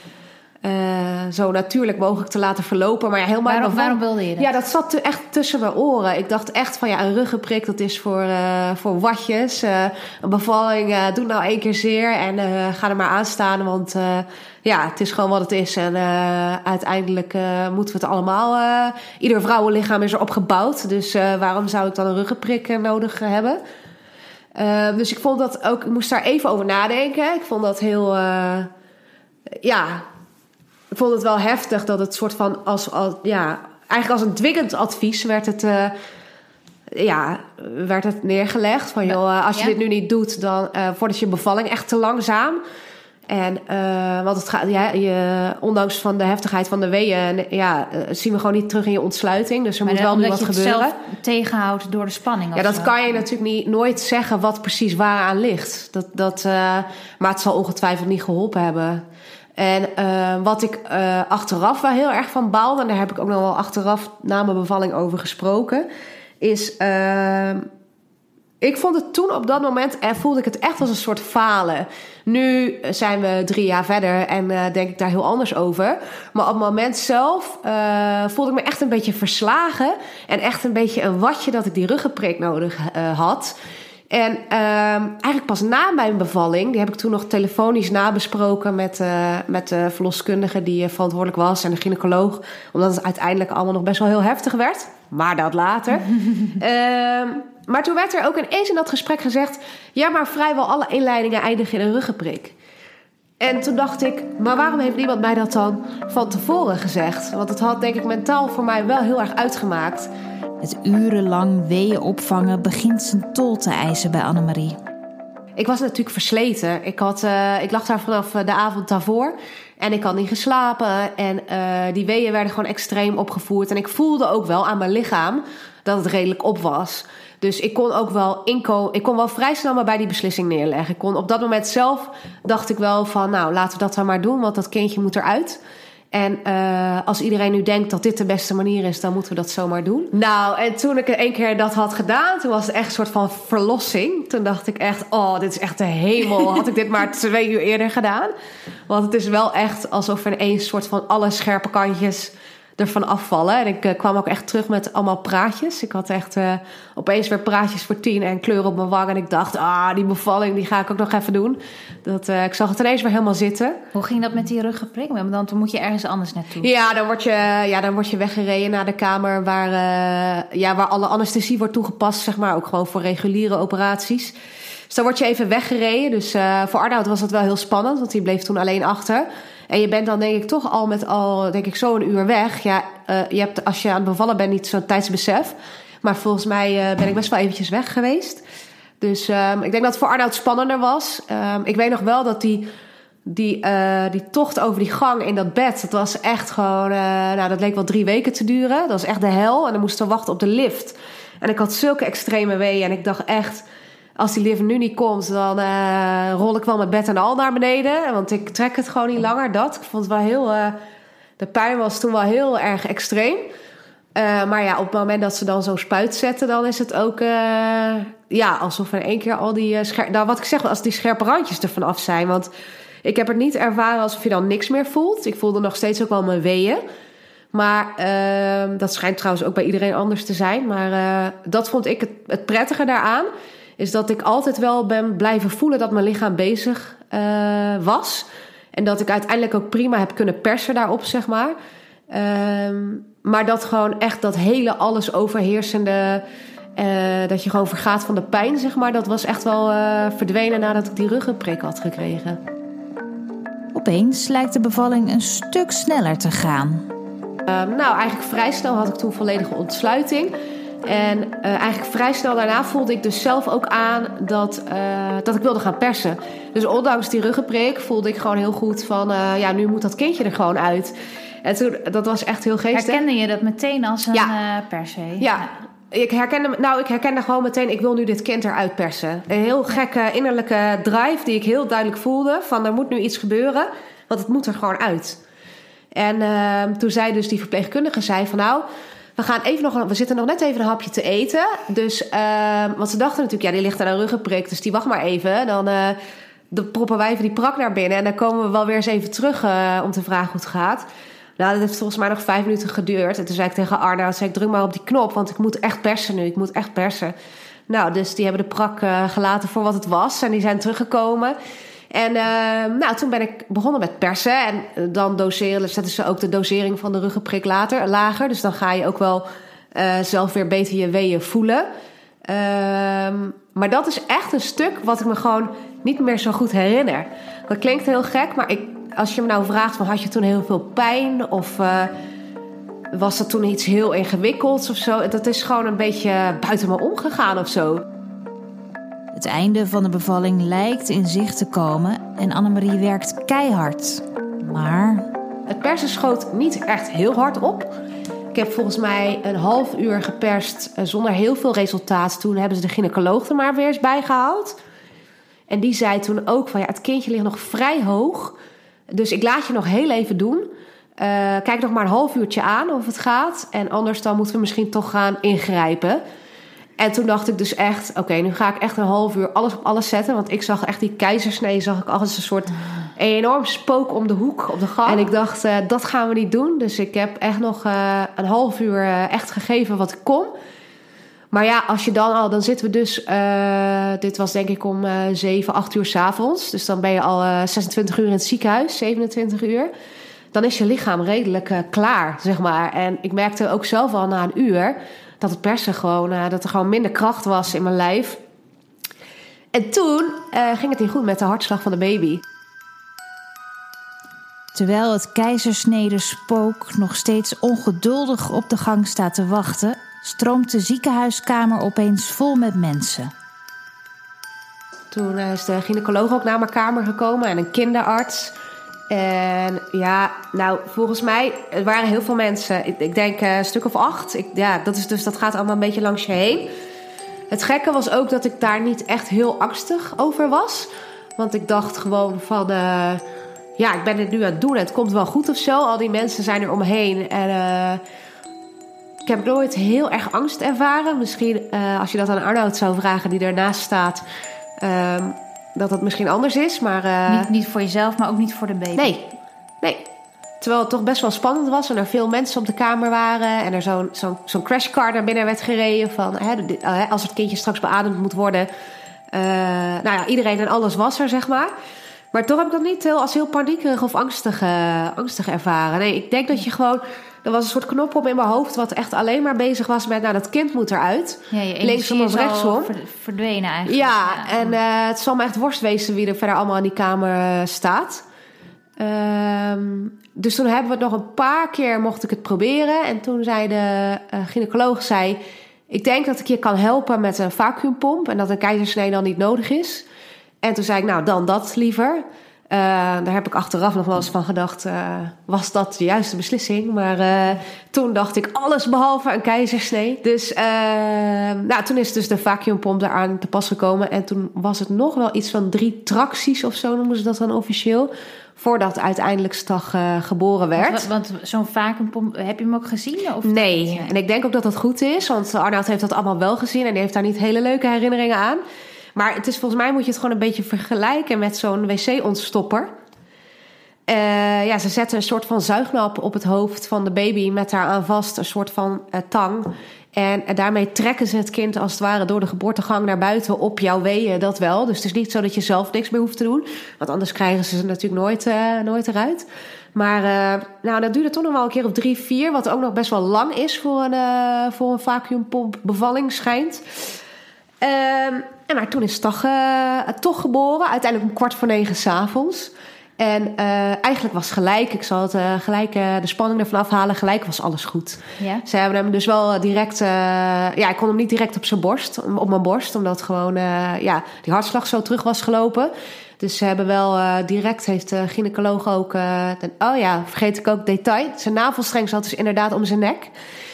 uh, zo natuurlijk mogelijk te laten verlopen. Maar ja, helemaal waarom, waarom wilde je dat? Ja, dat zat echt tussen mijn oren. Ik dacht echt van ja, een ruggenprik dat is voor, uh, voor watjes. Uh, een bevalling, doe nou één keer zeer en ga er maar aan staan. Want ja, het is gewoon wat het is. En uiteindelijk moeten we het allemaal... ieder vrouwenlichaam is erop gebouwd. Dus waarom zou ik dan een ruggenprik nodig hebben? dus ik vond dat ook... Ik moest daar even over nadenken. Ik vond dat heel... ja, vond het wel heftig dat het soort van als, als ja, eigenlijk als een dwingend advies werd het, uh, ja, werd het neergelegd. Van joh, als je dit nu niet doet, dan uh, wordt je bevalling echt te langzaam. En uh, want het gaat, ja, je, ondanks van de heftigheid van de weeën, ja, zien we gewoon niet terug in je ontsluiting. Dus er maar moet wel nu wat je gebeuren. Het zelf tegenhoudt door de spanning. Ja, dat zo. kan je natuurlijk niet, nooit zeggen wat precies waaraan ligt. Dat, dat, uh, maar het zal ongetwijfeld niet geholpen hebben. En uh, wat ik uh, achteraf wel heel erg van baalde, en daar heb ik ook nog wel achteraf na mijn bevalling over gesproken, is. Uh, ik vond het toen op dat moment en voelde ik het echt als een soort falen. Nu zijn we drie jaar verder en denk ik daar heel anders over. Maar op het moment zelf voelde ik me echt een beetje verslagen. En echt een beetje een watje dat ik die ruggenprik nodig had. En uh, eigenlijk pas na mijn bevalling, die heb ik toen nog telefonisch nabesproken met, uh, met de verloskundige die verantwoordelijk was en de gynaecoloog. Omdat het uiteindelijk allemaal nog best wel heel heftig werd. Maar dat later. uh, maar toen werd er ook ineens in dat gesprek gezegd: ja, maar vrijwel alle inleidingen eindigen in een ruggenprik. En toen dacht ik, maar waarom heeft niemand mij dat dan van tevoren gezegd? Want het had denk ik mentaal voor mij wel heel erg uitgemaakt. Het urenlang weeën opvangen begint zijn tol te eisen bij Annemarie. Ik was natuurlijk versleten. Ik, had, uh, ik lag daar vanaf de avond daarvoor. En ik had niet geslapen. En uh, die weeën werden gewoon extreem opgevoerd. En ik voelde ook wel aan mijn lichaam dat het redelijk op was. Dus ik kon ook wel inkomen. Ik kon wel vrij snel maar bij die beslissing neerleggen. Ik kon op dat moment zelf dacht ik wel van, nou laten we dat dan maar doen, want dat kindje moet eruit. En uh, als iedereen nu denkt dat dit de beste manier is, dan moeten we dat zomaar doen. Nou, en toen ik één keer dat had gedaan, toen was het echt een soort van verlossing. Toen dacht ik echt, oh, dit is echt de hemel. Had ik dit maar twee uur eerder gedaan. Want het is wel echt alsof er een soort van alle scherpe kantjes ervan afvallen. En ik uh, kwam ook echt terug met allemaal praatjes. Ik had echt uh, opeens weer praatjes voor tien en kleur op mijn wang. En ik dacht, ah, die bevalling, die ga ik ook nog even doen. Dat, uh, ik zag het ineens weer helemaal zitten. Hoe ging dat met die ruggenprik? Want dan moet je ergens anders naartoe. Ja, dan word je, ja, dan word je weggereden naar de kamer waar, ja, waar alle anesthesie wordt toegepast. Zeg maar, ook gewoon voor reguliere operaties. Dus dan word je even weggereden. Dus voor Arnoud was dat wel heel spannend, want die bleef toen alleen achter. En je bent dan denk ik toch al met al, denk ik, zo een uur weg. Ja, uh, je hebt als je aan het bevallen bent niet zo'n tijdsbesef. Maar volgens mij uh, ben ik best wel eventjes weg geweest. Dus um, ik denk dat het voor Arnoud spannender was. Um, ik weet nog wel dat die, die, uh, die tocht over die gang in dat bed... dat was echt gewoon... nou, dat leek wel drie weken te duren. Dat was echt de hel. En dan moesten we wachten op de lift. En ik had zulke extreme weeën. En ik dacht echt als die lift nu niet komt, dan uh, rol ik wel met bed en al naar beneden. Want ik trek het gewoon niet langer, dat. Ik vond het wel heel... Uh, de pijn was toen wel heel erg extreem. Uh, maar ja, op het moment dat ze dan zo'n spuit zetten... dan is het ook ja, alsof in één keer al die... Scher nou, wat ik zeg, als die scherpe randjes ervan af zijn. Want ik heb het niet ervaren alsof je dan niks meer voelt. Ik voelde nog steeds ook wel mijn weeën. Maar uh, dat schijnt trouwens ook bij iedereen anders te zijn. Maar dat vond ik het, het prettige daaraan is dat ik altijd wel ben blijven voelen dat mijn lichaam bezig uh, was. En dat ik uiteindelijk ook prima heb kunnen persen daarop, zeg maar. Um, maar dat gewoon echt dat hele alles overheersende dat je gewoon vergaat van de pijn, zeg maar. Dat was echt wel verdwenen nadat ik die ruggenprik had gekregen. Opeens lijkt de bevalling een stuk sneller te gaan. nou, eigenlijk vrij snel had ik toen volledige ontsluiting. En eigenlijk vrij snel daarna voelde ik dus zelf ook aan dat, dat ik wilde gaan persen. Dus ondanks die ruggenprik voelde ik gewoon heel goed van... ja, nu moet dat kindje er gewoon uit. En toen, dat was echt heel geestig. Herkende je dat meteen als een ja. Per se? Ja. Ik herkende, nou, ik herkende gewoon meteen, ik wil nu dit kind eruit persen. Een heel gekke innerlijke drive die ik heel duidelijk voelde. Van er moet nu iets gebeuren, want het moet er gewoon uit. En uh, toen zei dus die verpleegkundige, zei van nou, we gaan even nog, we zitten nog net even een hapje te eten. Dus, uh, want ze dachten natuurlijk, ja, die ligt aan een ruggenprik, dus die wacht maar even. Dan, uh, dan proppen wij even die prak naar binnen en dan komen we wel weer eens even terug uh, om te vragen hoe het gaat. Nou, dat heeft volgens mij nog vijf minuten geduurd. En toen zei ik tegen Arna, zei ik druk maar op die knop, want ik moet echt persen nu. Ik moet echt persen. Nou, dus die hebben de prak uh, gelaten voor wat het was. En die zijn teruggekomen. En uh, nou, toen ben ik begonnen met persen. En dan doseren, zetten ze ook de dosering van de ruggenprik later, lager. Dus dan ga je ook wel uh, zelf weer beter je weeën voelen. Ehm, maar dat is echt een stuk wat ik me gewoon niet meer zo goed herinner. Dat klinkt heel gek, maar ik als je me nou vraagt, had je toen heel veel pijn? Of uh, was dat toen iets heel ingewikkelds of zo? Dat is gewoon een beetje buiten me omgegaan of zo. Het einde van de bevalling lijkt in zicht te komen en Annemarie werkt keihard. Maar. Het persen schoot niet echt heel hard op. Ik heb volgens mij een half uur geperst eh, zonder heel veel resultaat. Toen hebben ze de gynaecoloog er maar weer eens bij gehaald. En die zei toen ook van ja, het kindje ligt nog vrij hoog. Dus ik laat je nog heel even doen. Uh, kijk nog maar een half uurtje aan of het gaat. En anders dan moeten we misschien toch gaan ingrijpen. En toen dacht ik dus echt, oké, nu ga ik echt een half uur alles op alles zetten. Want ik zag echt die keizersnee, zag ik als een soort enorm spook om de hoek op de gang. En ik dacht, uh, dat gaan we niet doen. Dus ik heb echt nog uh, een half uur echt gegeven wat ik kon. Maar ja, als je dan al, dan zitten we dus, dit was denk ik om uh, 7, 8 uur s'avonds. Dus dan ben je al uh, 26 uur in het ziekenhuis, 27 uur. Dan is je lichaam redelijk klaar, zeg maar. En ik merkte ook zelf al na een uur dat het persen gewoon, uh, dat er gewoon minder kracht was in mijn lijf. En toen uh, ging het niet goed met de hartslag van de baby. Terwijl het keizersnede spook nog steeds ongeduldig op de gang staat te wachten, stroomt de ziekenhuiskamer opeens vol met mensen. Toen is de gynaecoloog ook naar mijn kamer gekomen en een kinderarts. En ja, nou, volgens mij er waren heel veel mensen. Ik, ik denk een stuk of acht. Ik, ja, dat is dus dat gaat allemaal een beetje langs je heen. Het gekke was ook dat ik daar niet echt heel angstig over was. Want ik dacht gewoon van, uh, ja, ik ben dit nu aan het doen. En het komt wel goed of zo. Al die mensen zijn er omheen. En uh, ik heb nooit heel erg angst ervaren. Misschien als je dat aan Arnoud zou vragen, die ernaast staat, uh, dat dat misschien anders is. Maar, uh, niet, niet voor jezelf, maar ook niet voor de baby. Nee, nee. Terwijl het toch best wel spannend was en er veel mensen op de kamer waren. En er zo'n zo'n zo'n crashcar naar binnen werd gereden. Van, hè, eh, als het kindje straks beademd moet worden. Uh, nou ja, iedereen en alles was er, zeg maar. Maar toch heb ik dat niet heel, als heel paniekerig of angstig, uh, angstig ervaren. Nee, ik denk dat je gewoon er was een soort knop op in mijn hoofd wat echt alleen maar bezig was met, nou, dat kind moet eruit. Ja, je Linksom of rechtsom. verdwenen eigenlijk. Ja, ja. en uh, het zal me echt worst wezen wie er verder allemaal in die kamer uh, staat. Um, dus toen hebben we het nog een paar keer mocht ik het proberen. En toen zei de uh, gynaecoloog, zei, ik denk dat ik je kan helpen met een vacuümpomp en dat een keizersnee dan niet nodig is. En toen zei ik, nou, dan dat liever. Uh, daar heb ik achteraf nog wel eens van gedacht, uh, was dat de juiste beslissing? Maar uh, toen dacht ik alles behalve een keizersnee. Dus nou, toen is dus de vacuümpomp eraan te pas gekomen. En toen was het nog wel iets van drie tracties of zo noemen ze dat dan officieel. Voordat uiteindelijk Stag geboren werd. Want, want zo'n vacuümpomp, heb je hem ook gezien? Of nee, en ik denk ook dat dat goed is. Want Arnoud heeft dat allemaal wel gezien en die heeft daar niet hele leuke herinneringen aan. Maar het is volgens mij moet je het gewoon een beetje vergelijken met zo'n wc-ontstopper. Uh, ja, ze zetten een soort van zuignap op het hoofd van de baby met daaraan vast een soort van uh, tang. En, en daarmee trekken ze het kind als het ware door de geboortegang naar buiten op jouw weeën, dat wel. Dus het is niet zo dat je zelf niks meer hoeft te doen. Want anders krijgen ze ze natuurlijk nooit, nooit eruit. Maar nou, dat duurde toch nog wel een keer of drie, vier. Wat ook nog best wel lang is voor een, voor een vacuümpomp bevalling schijnt. Ehm, en maar toen is het toch, uh, toch geboren. Uiteindelijk om kwart voor negen s'avonds. En uh, eigenlijk was gelijk, ik zal het uh, gelijk de spanning ervan afhalen, gelijk was alles goed. Ja. Ze hebben hem dus wel direct, ja, ik kon hem niet direct op zijn borst, op mijn borst, omdat gewoon, ja, die hartslag zo terug was gelopen. Dus ze hebben wel direct, heeft de gynaecoloog ook, oh ja, vergeet ik ook detail, zijn navelstreng zat dus inderdaad om zijn nek.